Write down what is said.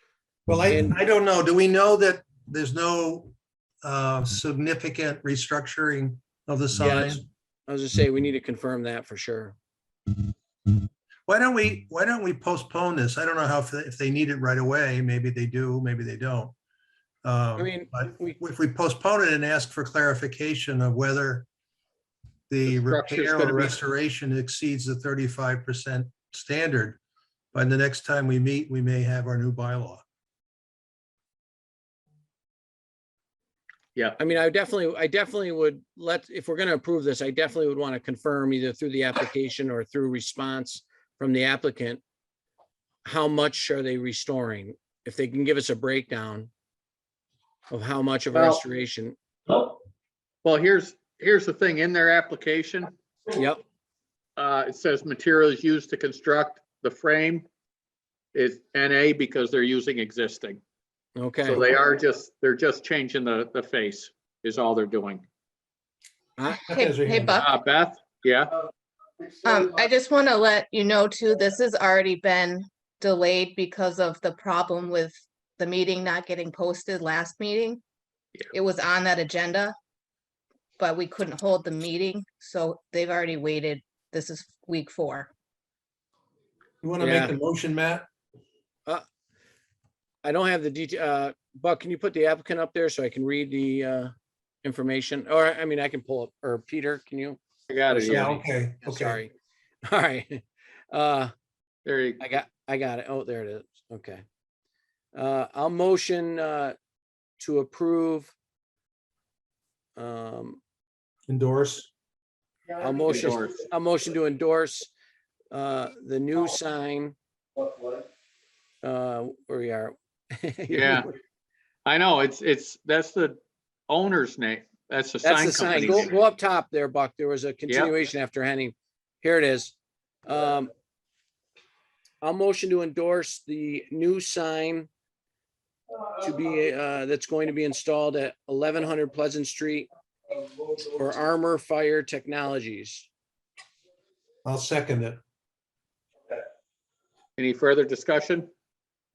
Well, I, And- I don't know. Do we know that there's no uh, significant restructuring of the sign? Yes. I was just saying, we need to confirm that for sure. Why don't we, why don't we postpone this? I don't know how, if they- if they need it right away, maybe they do, maybe they don't. Um, I mean, we, If we postpone it and ask for clarification of whether the The structure's repair gonna or be- restoration exceeds the thirty-five percent standard, by the next time we meet, we may have our new bylaw. I mean, I definitely, I definitely would let, if we're gonna approve this, I definitely would want to confirm either through the application or through response from the applicant. How much are they restoring? If they can give us a breakdown of how much of Well- restoration. Well, here's, here's the thing, in their application, Yep, uh, it says materials used to construct the frame is NA because they're using existing. okay. So they are just, they're just changing the, the face is all they're doing. Hey, hey, Buck, Uh, Beth, yeah, um, I just want to let you know too, this has already been delayed because of the problem with the meeting not getting posted last meeting. Yeah. It was on that agenda, but we couldn't hold the meeting, so they've already waited. This is week four. You want to Yeah. make the motion, Matt? I don't have the detail, uh, Buck, can you put the applicant up there so I can read the, uh, information? Or, I mean, I can pull up, or Peter, can you? I got it. Yeah, Andy. okay, okay. Sorry. All right. Uh, There you, I got, I got it. Oh, there it is. Okay. Uh, I'll motion, uh, to approve. Um, Endorse. I'll motion, Endorse. I'll motion to endorse, uh, the new sign. Uh, where we are. Yeah. I know, it's, it's, that's the owner's name, that's the That's sign the sign. company. Go, go up top there, Buck. There was a continuation after Henning. Here it is. Um, I'll motion to endorse the new sign to be, uh, that's going to be installed at eleven hundred Pleasant Street for Armor Fire Technologies. I'll second it. Any further discussion?